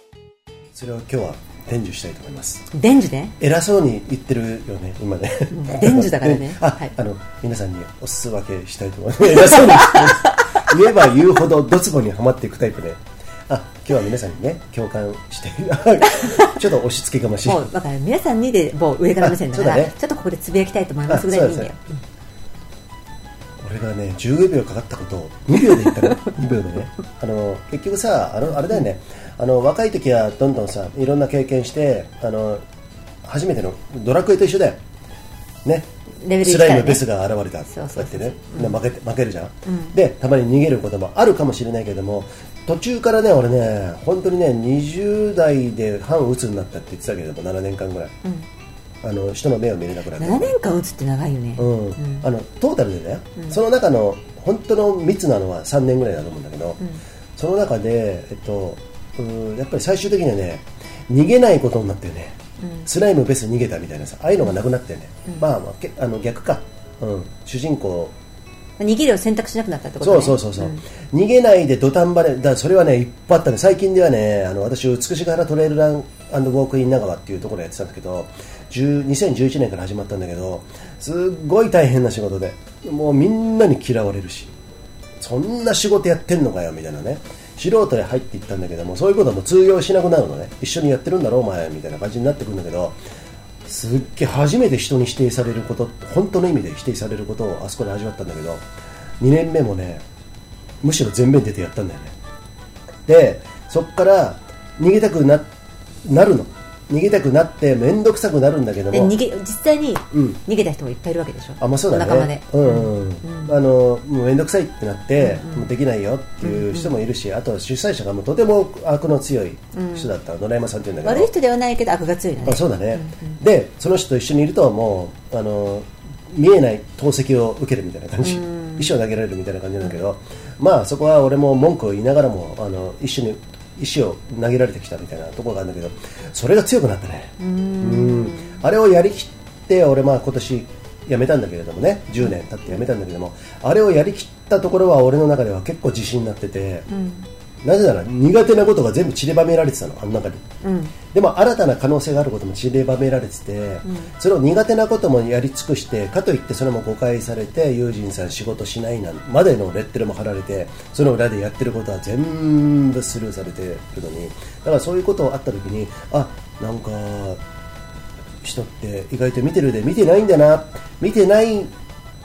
それを今日は伝授したいと思います伝授ね偉そうに言ってるよね今ね伝授だからね あ、はいあの皆さんにおす分けしたいと思います 偉そうに言ってる言えば言うほどドツボにはまっていくタイプであ今日は皆さんにね共感して ちょっと押し付けがましいもうだから皆さんにでもう上から目線だかあらそうだねちょっとここでつぶやきたいと思いますぐらいでいいんだよあ俺がね15秒かかったことを2秒で言っ たから2秒でねあの結局さあのあれだよねあの若い時はどんどんさいろんな経験してあの初めてのドラクエと一緒だよねレベルス一かライらムねのベスが現れたそうそうそうだってね、で負けて負けるじゃん、でたまに逃げることもあるかもしれないけれども途中からね俺ね本当にね20代で半鬱になったって言ってたけれども7年間ぐらい、あの人の目を見れなくなった7年間打つって長いよね、うんあのトータルでね、その中の本当の密なのは3年ぐらいだと思うんだけど、その中で、えっと、うーやっぱり最終的にはね逃げないことになってね、スライムベース逃げたみたいなさああいうのがなくなってね、まあ、まあ、けあの逆か、うん、主人公逃げるを選択しなくなったってこと、そね、うそうそうそう、逃げないで土壇場でだからそれはねいっぱいあったね最近ではねあの私美しが原トレイルランウォークイン長川っていうところやってたんだけど10 2011年から始まったんだけどすっごい大変な仕事でもうみんなに嫌われるしそんな仕事やってんのかよみたいなね素人で入っていったんだけどもそういうことはもう通用しなくなるのね一緒にやってるんだろうお前みたいな感じになってくるんだけどすっげえ初めて人に否定されること本当の意味で否定されることをあそこで味わったんだけど2年目もねむしろ前面に出てやったんだよねでそっから逃げたくななるの逃げたくなって面倒くさくなるんだけどでも逃げ実際にうん逃げた人もいっぱいいるわけでしょ、あまあそうだね仲間で、うんうんあのもう面倒くさいってなって、もうできないよっていう人もいるし、あと主催者がもうとても悪の強い人だった、野良山さんっていうんだけど悪い人ではないけど悪が強いのねあそうだね、でその人と一緒にいるともうあの見えない透析を受けるみたいな感じ、石を投げられるみたいな感じなんだけど、まあそこは俺も文句を言いながらもあの一緒に石を投げられてきたみたいなところがあるんだけどそれが強くなったねうんあれをやりきって俺まあ今年辞めたんだけれどもね10年経って辞めたんだけどもあれをやりきったところは俺の中では結構自信になってて、なぜなら苦手なことが全部散りばめられてたのあの中に、でも新たな可能性があることも散りばめられてて、それを苦手なこともやり尽くしてかといってそれも誤解されて友人さん仕事しないなんまでのレッテルも貼られてその裏でやってることは全部スルーされてるのにだからそういうことがあった時にあなんか人って意外と見てるで見てないんだな見てない